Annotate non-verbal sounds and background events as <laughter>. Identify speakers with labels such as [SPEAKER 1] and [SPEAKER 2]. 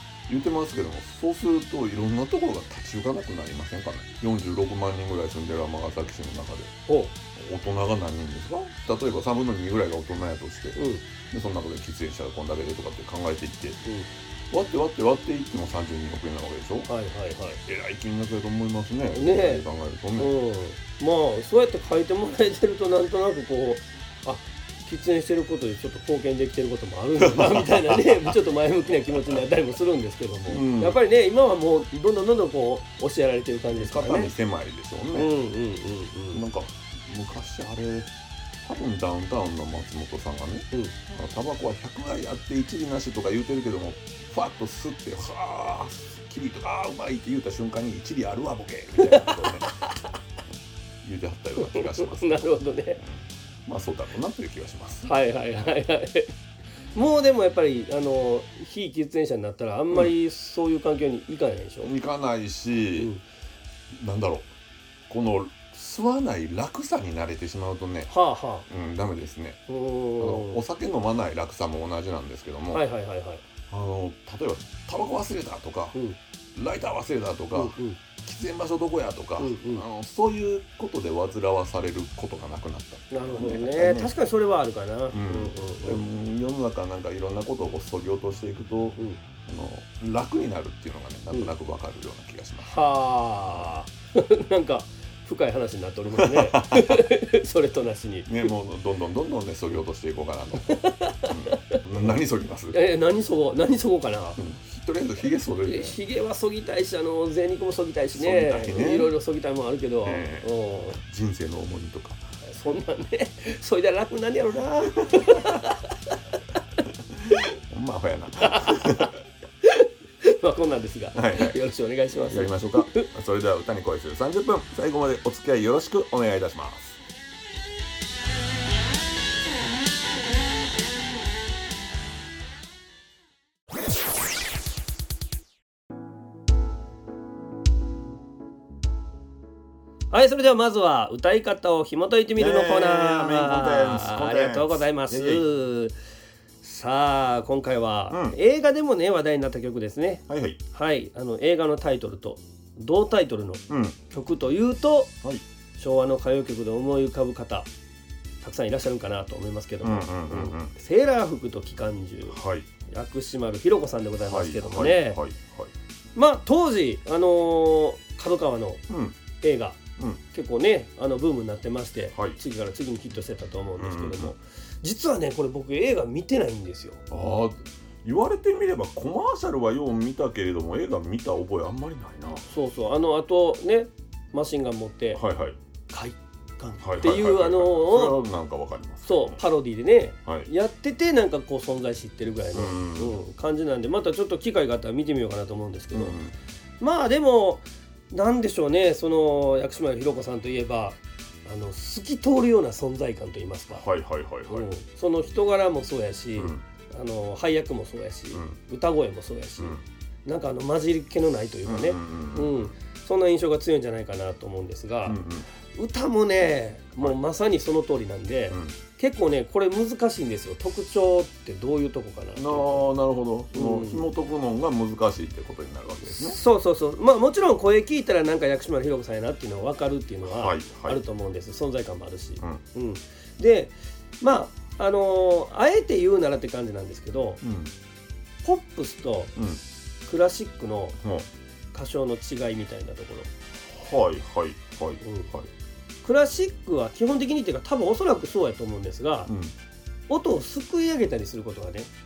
[SPEAKER 1] 言ってますけどもそうするといろんなところが立ち行かなくなりませんかね46万人ぐらい住んでる尼崎市の中で
[SPEAKER 2] おう、
[SPEAKER 1] 大人が何人ですか例えば3分の2ぐらいが大人やとして
[SPEAKER 2] うんうん、
[SPEAKER 1] でその中で喫煙者がこんだけでとかって考えていって割って割って割っていっても32億円なわけでしょ
[SPEAKER 2] はいはい
[SPEAKER 1] えらい金額だと思いますね
[SPEAKER 2] ねえ
[SPEAKER 1] そう考えるとね、
[SPEAKER 2] はい、うん、まあそうやって書いてもらえてるとなんとなくこうあ喫煙してることでちょっと貢献できてることもあるんだなみたいな <laughs> ねちょっと前向きな気持ちになったりもするんですけども、
[SPEAKER 1] うん
[SPEAKER 2] やっぱりね今はもうどんどんどんどんこう教えられてる感じですから
[SPEAKER 1] 肩に
[SPEAKER 2] ね。
[SPEAKER 1] 狭いでしょ
[SPEAKER 2] う
[SPEAKER 1] うん
[SPEAKER 2] うんうん
[SPEAKER 1] ね、
[SPEAKER 2] うん
[SPEAKER 1] なんか昔あれ多分ダウンタウンの松本さんがね
[SPEAKER 2] うん
[SPEAKER 1] タバコは100杯あって一時なしとか言うてるけどもふわっと吸ってはあキリとかあーうまいって言うた瞬間に一理あるわボケみたいなことを
[SPEAKER 2] <laughs>
[SPEAKER 1] ね言うてはったような気がします
[SPEAKER 2] なるほどね。
[SPEAKER 1] まあそうだろうなという気がします
[SPEAKER 2] はいはいはいはい。もうでもやっぱりあの非喫煙者になったらあんまりそういう環境に行かないでしょ。
[SPEAKER 1] 行かないし、
[SPEAKER 2] ん
[SPEAKER 1] なんだろうこの吸わない楽さに慣れてしまうとね
[SPEAKER 2] はあは
[SPEAKER 1] うんダメですね
[SPEAKER 2] あ。う
[SPEAKER 1] あの
[SPEAKER 2] ん。
[SPEAKER 1] お酒飲まない楽さも同じなんですけども、
[SPEAKER 2] はいはいはいはい。
[SPEAKER 1] あの例えばタバコ忘れたとか
[SPEAKER 2] う、ん
[SPEAKER 1] ライター忘れたとか、
[SPEAKER 2] うんうん。
[SPEAKER 1] 喫煙場所どこやとか、
[SPEAKER 2] うんうん
[SPEAKER 1] あのそういうことで煩わされることがなくなった
[SPEAKER 2] なるほどね。確かにそれはあるかな。うんうん
[SPEAKER 1] でも世の中なんかいろんなことをこう削ぎ落としていくと
[SPEAKER 2] うん。うん。
[SPEAKER 1] あの楽になるっていうのがねなんとなくわかるような気がします、
[SPEAKER 2] はあ。 <laughs> なんか深い話になっておりますね。 <laughs> それとなしに。
[SPEAKER 1] ねもうどんどんどんどんね削ぎ落としていこうかなと、うんな何削ぎます、うん
[SPEAKER 2] え何そこ何そこかな。
[SPEAKER 1] 一とりあえずひげ剃れる
[SPEAKER 2] で
[SPEAKER 1] やん
[SPEAKER 2] ひげはそぎたいしあの贅肉もそぎたいし
[SPEAKER 1] 削ぎ
[SPEAKER 2] ね
[SPEAKER 1] たいね
[SPEAKER 2] いろいろそぎたいもんあるけど、
[SPEAKER 1] え人生の重荷とか
[SPEAKER 2] うんそんなんねそれで楽なんやろ
[SPEAKER 1] <laughs>
[SPEAKER 2] な
[SPEAKER 1] ほんまアホやなは
[SPEAKER 2] まあこんなんですが、
[SPEAKER 1] いはい
[SPEAKER 2] よろしくお願いします
[SPEAKER 1] やりましょう
[SPEAKER 2] <laughs>
[SPEAKER 1] かそれでは歌に恋する30分最後までお付き合いよろしくお願いいたします
[SPEAKER 2] はいそれではまずは歌い方を紐解いてみるのコ
[SPEAKER 1] イ
[SPEAKER 2] ーナー、
[SPEAKER 1] エーイメインコンテンツコンテンツ
[SPEAKER 2] ありがとうございます
[SPEAKER 1] イエ
[SPEAKER 2] さあ今回は、
[SPEAKER 1] うん
[SPEAKER 2] 映画でもね話題になった曲ですね
[SPEAKER 1] はいはい
[SPEAKER 2] はいあの映画のタイトルと同タイトルの
[SPEAKER 1] うん
[SPEAKER 2] 曲というと、
[SPEAKER 1] はい
[SPEAKER 2] 昭和の歌謡曲で思い浮かぶ方たくさんいらっしゃるんかなと思いますけど
[SPEAKER 1] うんう
[SPEAKER 2] も、
[SPEAKER 1] んうんうん
[SPEAKER 2] セーラー服と機関銃
[SPEAKER 1] はい
[SPEAKER 2] 薬師丸ひろ子さんでございま
[SPEAKER 1] は
[SPEAKER 2] す
[SPEAKER 1] い
[SPEAKER 2] けども
[SPEAKER 1] は
[SPEAKER 2] ね、
[SPEAKER 1] いはいはい
[SPEAKER 2] まあ当時あの角、角川の
[SPEAKER 1] うん
[SPEAKER 2] 映画、
[SPEAKER 1] うん
[SPEAKER 2] 結構ねあのブームになってまして、
[SPEAKER 1] はい
[SPEAKER 2] 次から次にヒットしてたと思うんですけども、
[SPEAKER 1] うんうんう
[SPEAKER 2] 実はねこれ僕映画見てないんですよ
[SPEAKER 1] あー言われてみればコマーシャルはよう見たけれども映画見た覚えあんまりないな
[SPEAKER 2] そうそうあのあとねマシンガン持って
[SPEAKER 1] はいはい
[SPEAKER 2] 「快感」
[SPEAKER 1] はい
[SPEAKER 2] っていうあの
[SPEAKER 1] それはなんかわかります
[SPEAKER 2] そうパロディでね
[SPEAKER 1] はい
[SPEAKER 2] やっててなんかこう存在知ってるぐらいの、
[SPEAKER 1] うん
[SPEAKER 2] うん感じなんでまたちょっと機会があったら見てみようかなと思うんですけ
[SPEAKER 1] う
[SPEAKER 2] ど、
[SPEAKER 1] ん
[SPEAKER 2] まあでもなんでしょうねその薬師丸ひろ子さんといえばあの透き通るような存在感といいますか、
[SPEAKER 1] はいはいはいは
[SPEAKER 2] うん
[SPEAKER 1] い
[SPEAKER 2] その人柄もそうやし、
[SPEAKER 1] うんうん
[SPEAKER 2] あの配役もそうやし、歌声もそうやし、
[SPEAKER 1] うん
[SPEAKER 2] なんかあの混じり気のないというかね、
[SPEAKER 1] う
[SPEAKER 2] うん
[SPEAKER 1] んうんうん
[SPEAKER 2] うんそんな印象が強いんじゃないかなと思うんですが、歌もねもうまさにその通りなんで、
[SPEAKER 1] うん
[SPEAKER 2] 結構ねこれ難しいんですよ特徴ってどういうとこか
[SPEAKER 1] な
[SPEAKER 2] な
[SPEAKER 1] あーなるほどその
[SPEAKER 2] うん
[SPEAKER 1] 紐解くのが難しいってことになるわけですね
[SPEAKER 2] そうそうそうまあもちろん声聞いたらなんか薬師丸ひろ子さんやなっていうのは分かるっていうの
[SPEAKER 1] は
[SPEAKER 2] はいあ
[SPEAKER 1] はい
[SPEAKER 2] ると思うんです、存在感もあるし、
[SPEAKER 1] う
[SPEAKER 2] うんでまああのーあえて言うならって感じなんですけど
[SPEAKER 1] うん
[SPEAKER 2] ポップスと
[SPEAKER 1] うん
[SPEAKER 2] クラシックの
[SPEAKER 1] も
[SPEAKER 2] 歌唱の違いみたいなところ
[SPEAKER 1] うはいはいはい
[SPEAKER 2] うん
[SPEAKER 1] はい
[SPEAKER 2] クラシックは基本的にっていうか多分おそらくそうやと思うんですが、
[SPEAKER 1] うん
[SPEAKER 2] 音をすくい上げたりすることがね